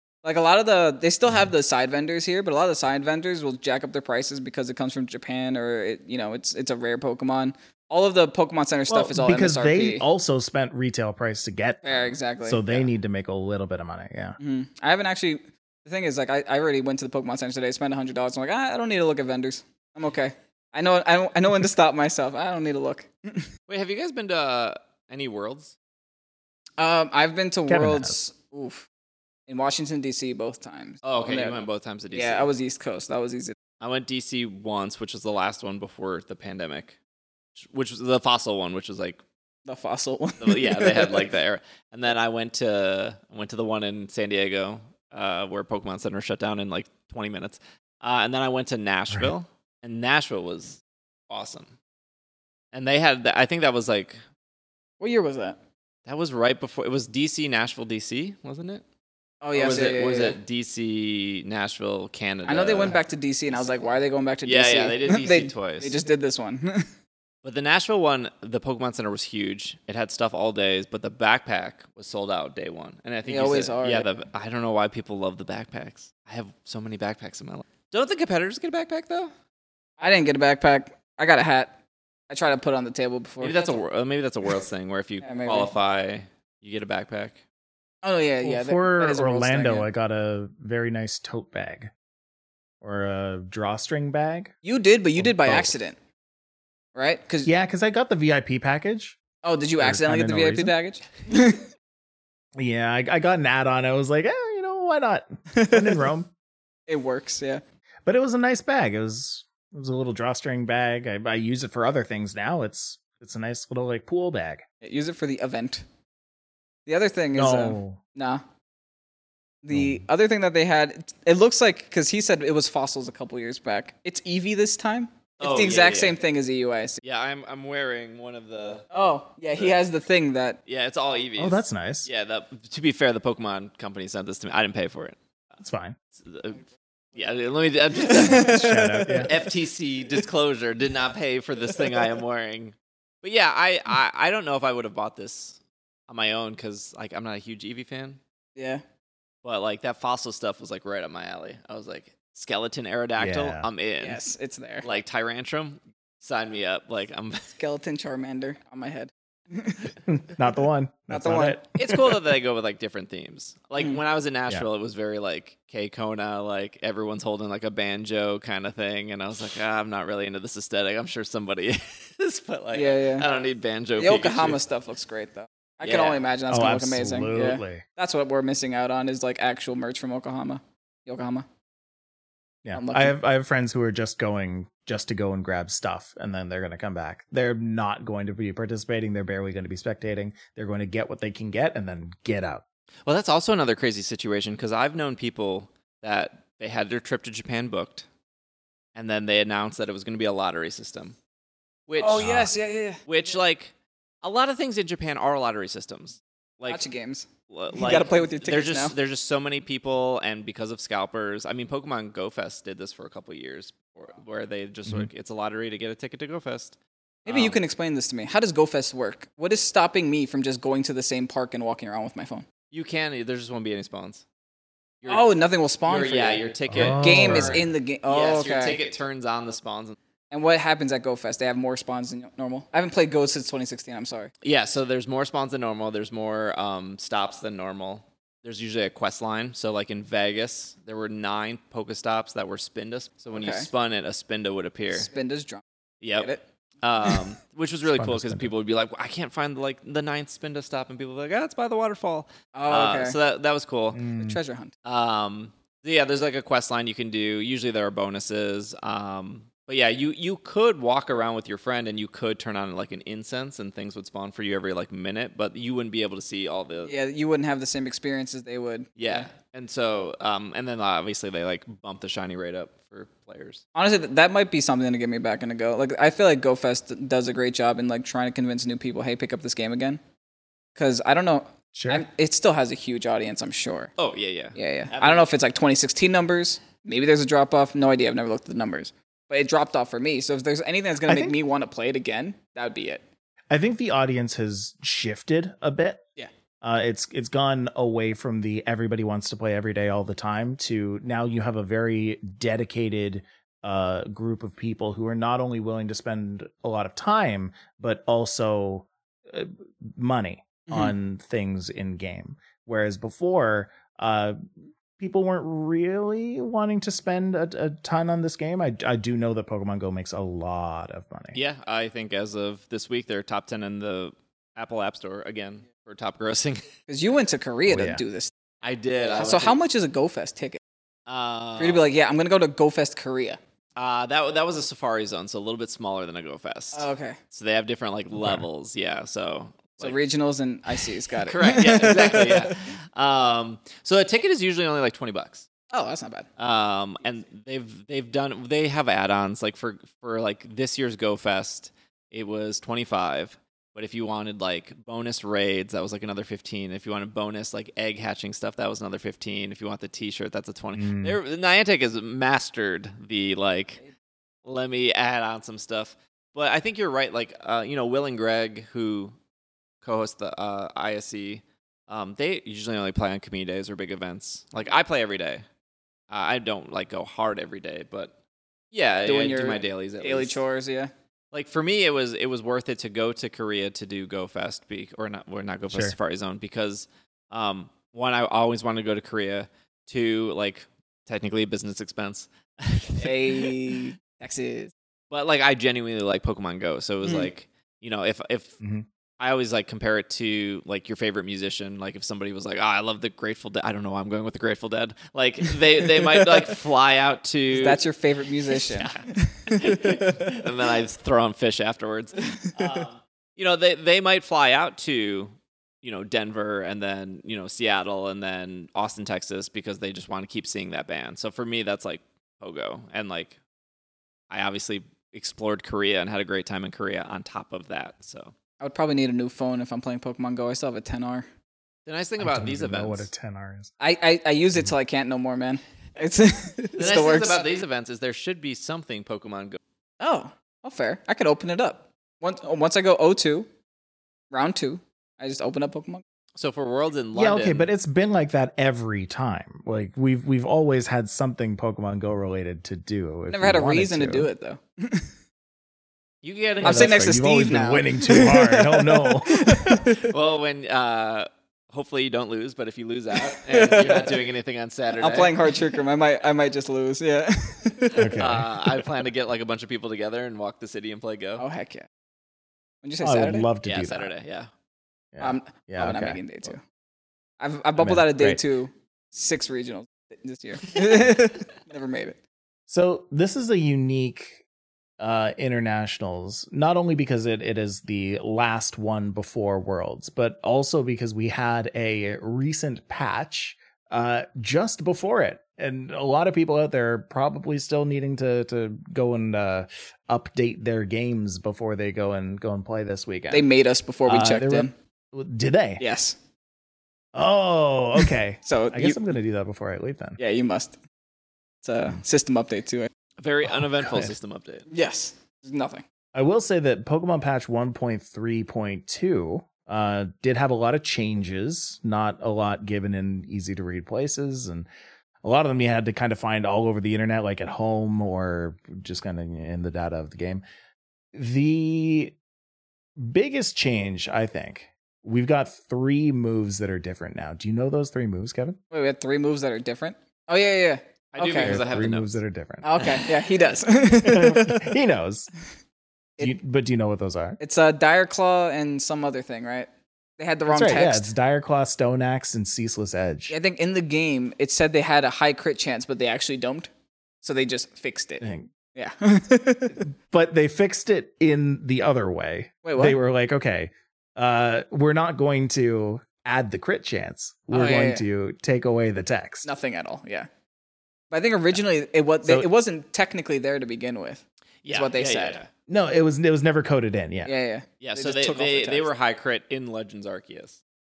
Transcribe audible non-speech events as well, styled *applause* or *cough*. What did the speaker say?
Like a lot of the, they still have the side vendors here, but a lot of the side vendors will jack up their prices because it comes from Japan or it, you know, it's it's a rare Pokemon. All of the Pokemon Center Well, stuff is all because MSRP. they also spent retail price to get, yeah, exactly. so they Yeah. need to make a little bit of money. Yeah, Mhm. I haven't actually. The thing is, like, I, I already went to the Pokemon Center today, spent hundred dollars. I'm like, ah, I don't need to look at vendors. I'm okay. I know I don't, I know when to stop myself. I don't need to look. Wait, have you guys been to uh, any worlds? Um, I've been to Kevin Worlds. Oof. In Washington D.C. both times. Oh, okay. There. You went both times to DC. Yeah, I was East Coast. That was easy. I went DC once, which was the last one before the pandemic, which was the fossil one, which was like, The fossil *laughs* one. the- Oh, yeah, they had like the era. *laughs* And then I went to I went to the one in San Diego, uh, where Pokemon Center shut down in like 20 minutes. Uh, and then I went to Nashville, and Nashville was awesome. And they had, the, I think that was like What year was that? that was right before it was DC Nashville DC, wasn't it? Oh Or yeah, was yeah, it yeah, was yeah. it DC Nashville Canada? I know they went back to D.C. and I was like, why are they going back to Yeah, D.C.? yeah, *laughs* they did DC they, twice. they just did this one. *laughs* But the Nashville one, the Pokemon Center was huge. It had stuff all days, but the backpack was sold out day one. And I think They you always said- are. Yeah, the, I don't know why people love the backpacks. I have so many backpacks in my life. Don't the competitors get a backpack though? I didn't get a backpack. I got a hat. I tried to put it on the table before. Maybe that's a wor- uh, maybe that's a world thing where if you *laughs* Yeah, maybe. qualify, you get a backpack. Oh yeah, Well, yeah. that- for that is a Worlds thing, Orlando, yeah. I got a very nice tote bag or a drawstring bag. you did, but you Or did by oh, both. accident, right? Because Yeah, because I got the VIP package. oh, did you There's accidentally get kinda the no VIP package? Yeah, I, I got an add on. I was like, eh, you know, *laughs* why not? When in Rome. It works, yeah. But it was a nice bag. It was it was a little drawstring bag. I, I use it for other things now. It's it's a nice little like pool bag. Use it for the event. The other thing is uh, No, Nah. The other thing that they had, it looks like because he said it was fossils a couple years back. It's Eevee this time. It's Oh, the yeah, exact yeah. same thing as E EUIC. Yeah, I'm I'm wearing one of the. Oh yeah, he has the thing that. Yeah, it's all EVs. oh, that's nice. yeah. The, to be fair, the Pokemon company sent this to me. I didn't pay for it. That's fine. *laughs* Uh, Yeah, let me. I'm *laughs* just, Shout *laughs* out, yeah. FTC disclosure did not pay for this thing I am wearing. But yeah, I I, I don't know if I would have bought this on my own because like I'm not a huge Eevee fan. Yeah. But like that fossil stuff was like right up my alley. I was like skeleton Aerodactyl, Yeah. I'm in. Yes, it's there. Like Tyrantrum, sign me up. Like I'm. Skeleton Charmander on my head. not the one. *laughs* Not That's the one. it. It's cool that they go with like different themes. Like Mm. when I was in Nashville, it was very like K Kona, like everyone's holding like a banjo kind of thing, and I was like, ah, I'm not really into this aesthetic. I'm sure somebody *laughs* is, but like, yeah, yeah. I don't need banjo. The Okahama Pikachu. stuff looks great though. I can Yeah. only imagine that's oh, gonna absolutely. look amazing. Yeah. That's what we're missing out on is like actual merch from Oklahoma. Yokohama. Yeah, I'm lucky. I have I have friends who are just going just to go and grab stuff, and then they're going to come back. They're not going to be participating. They're barely going to be spectating. They're going to get what they can get and then get out. Well, that's also another crazy situation because I've known people that they had their trip to Japan booked, and then they announced that it was going to be a lottery system, which Uh, oh yeah. yes, yeah, yeah, yeah. which like a lot of things in Japan are lottery systems. Like Gotcha games. L- You gotta play with your there's tickets just now. there's just so many people and because of scalpers i mean pokemon go fest did this for a couple years where- where they just Mhm. like it's a lottery to get a ticket to go fest Maybe you Um, can explain this to me. How does GoFest work? What is stopping me from just going to the same park and walking around with my phone? you can eh, there just won't be any spawns Your- oh, nothing will spawn your- for yeah you. your ticket Oh. game turn- is in the game. Oh, yes okay. your ticket turns on the spawns And what happens at GoFest? They have more spawns than normal. I haven't played Go since 2016. I'm sorry. yeah so there's more spawns than normal there's more um, stops than normal there's usually a quest line so like in vegas there were nine pokestops that were spinda so when you Okay. spun it a spinda would appear Spinda's drunk. yep Get it? um, which was really cool because Spindle. people would be like, well, I can't find like the ninth spin to stop, and people would be like, oh, it's by the waterfall. Oh, Uh, okay. so that that was cool. Mm. Treasure hunt. Um, yeah, there's like a quest line you can do. Usually there are bonuses. Um, but yeah, you you could walk around with your friend and you could turn on like an incense and things would spawn for you every like minute, but you wouldn't be able to see all the yeah. Yeah, you wouldn't have the same experience as they would. And so um, and then obviously they like bump the shiny rate up for players. Honestly, th- that might be something to get me back into Go. Like, I feel like GoFest does a great job in like trying to convince new people, hey, pick up this game again. Because I don't know, Sure. I'm, it still has a huge audience, I'm sure. Oh yeah, yeah. Yeah, yeah. I don't know if it's like 2016 numbers. Maybe there's a drop off. No idea. I've never looked at the numbers, but it dropped off for me. So if there's anything that's gonna I make think- me want to play it again, that would be it. I think the audience has shifted a bit. Yeah. Uh, it's it's gone away from the everybody wants to play every day all the time to now you have a very dedicated uh, group of people who are not only willing to spend a lot of time but also uh, money Mhm. Mm-hmm. on things in game. Whereas before, uh, people weren't really wanting to spend a, a ton on this game. I I do know that Pokemon Go makes a lot of money. Yeah, I think as of this week they're top ten in the Apple App Store again for top grossing. *laughs* Because you went to Korea Oh, to yeah. do this. I did. I so was how like, much is a GoFest ticket? Uh, For you to be like, yeah, I'm gonna go to GoFest Korea. uh, that that was a Safari Zone, so a little bit smaller than a Go Fest. Oh, okay. So they have different like levels. Yeah. So So like- regionals and ICs got it. correct. Yeah. Exactly. Yeah. Um, so a ticket is usually only like twenty bucks. *laughs* Oh, that's not bad. Um, and they've they've done they have add-ons like for for like this year's Go Fest, it was twenty five. But if you wanted like bonus raids, that was like another fifteen. If you wanted bonus like egg hatching stuff, that was another fifteen. If you want the T-shirt, that's a twenty. Mm. They're, Niantic has mastered the like. Let me add on some stuff, but I think you're right. Like, uh, you know, Will and Greg, who co-host the uh, ISE, um, they usually only play on community days or big events. Like, I play every day. Uh, I don't like go hard every day, but yeah, Doing I do your my dailies. At Daily least. chores, yeah. Like for me, it was it was worth it to go to Korea to do GoFest be, or not or not GoFest Sure. Safari Zone because um one I always wanted to go to Korea. Two like technically a business expense. *laughs* Hey, Texas. but like I genuinely like Pokemon Go, so it was Mm. Mm-hmm. like you know if if Mhm. I always like compare it to like your favorite musician. Like if somebody was like, "Ah, I love the Grateful Dead," I don't know why I'm going with the Grateful Dead. Like they they might *laughs* like fly out to That's your favorite musician. *laughs* *laughs* and then I throw on fish afterwards. Um, you know, they they might fly out to you know Denver and then you know Seattle and then Austin, Texas, because they just want to keep seeing that band. So for me, that's like Pogo, and like I obviously explored Korea and had a great time in Korea. On top of that, so I would probably need a new phone if I'm playing Pokemon Go. I still have a 10R. the nice thing I about don't these even events. Know what a 10R is. I, I, I use it till I can't no more, man. *laughs* It's, *laughs* it the nice still thing works. about these events is there should be something Pokemon Go. oh, oh, fair. I could open it up. Once, oh, once I go O2, round two, I just open up Pokemon. So for Worlds in London, Yeah, okay, but it's been like that every time. Like we've we've always had something Pokemon Go related to do. if Never we had a wanted reason to. do it, though. you get. I'm sitting *laughs* next that's to right. You've always Steve been now. winning *laughs* too hard. Oh, no. well, when uh, hopefully you don't lose, but if you *laughs* lose out and you're not doing anything on Saturday, I'm playing Hard Trick Room. I might, I might just lose, yeah. Okay. Uh, I plan to get like a bunch of people together and walk the city and play Go. *laughs* Oh, heck yeah. When you say I Saturday? would love to yeah, do Saturday. Yeah. that. Yeah, Um, yeah, I'm okay. making day two. I've I bubbled in. out of day Great. two, six regionals this *laughs* year. *laughs* Never made it. So this is a unique uh internationals not only because it, it is the last one before worlds but also because we had a recent patch uh just before it and a lot of people out there are probably still needing to to go and uh update their games before they go and go and play this weekend They made us before we Uh, checked they were- in. did they Yes. oh *laughs* okay So i guess you- i'm gonna do that before i leave then yeah, you must. It's a system update too. Very Oh, uneventful God. system update. Yes. Nothing. I will say that Pokemon Patch 1.3.2 uh, did have a lot of changes, not a lot given in easy to read places. And a lot of them you had to kind of find all over the internet, like at home or just kind of in the data of the game. The biggest change, I think, we've got three moves that are different now. Do you know those three moves, Kevin? Wait, we had three moves that are different. Oh yeah, yeah. I do Okay. because I There are have three *laughs* the moves notes. that are different. yeah. Okay, yeah, he does. he knows. Do you- but do you know what those are? *laughs* It's a uh, dire claw and some other thing, right? They had the wrong That's right, Yeah, it's text. Dire Claw, Stone Axe, and Ceaseless Edge. I think in the game it said they had a high crit chance, but they actually don't. So they just fixed it. Thing. Yeah. *laughs* But they fixed it in the other way. Wait, what? They were like, okay, uh, we're not going to add the crit chance. We're Oh, yeah, going yeah. to take away the text. Nothing at all. Yeah. But I think originally it was So- it wasn't technically there to begin with. Yeah, what they yeah, yeah, said. Yeah, No, it was it was never coded in. Yeah. Yeah, yeah. Yeah, They so just they took off the they, they text. were high crit in Legends Arceus.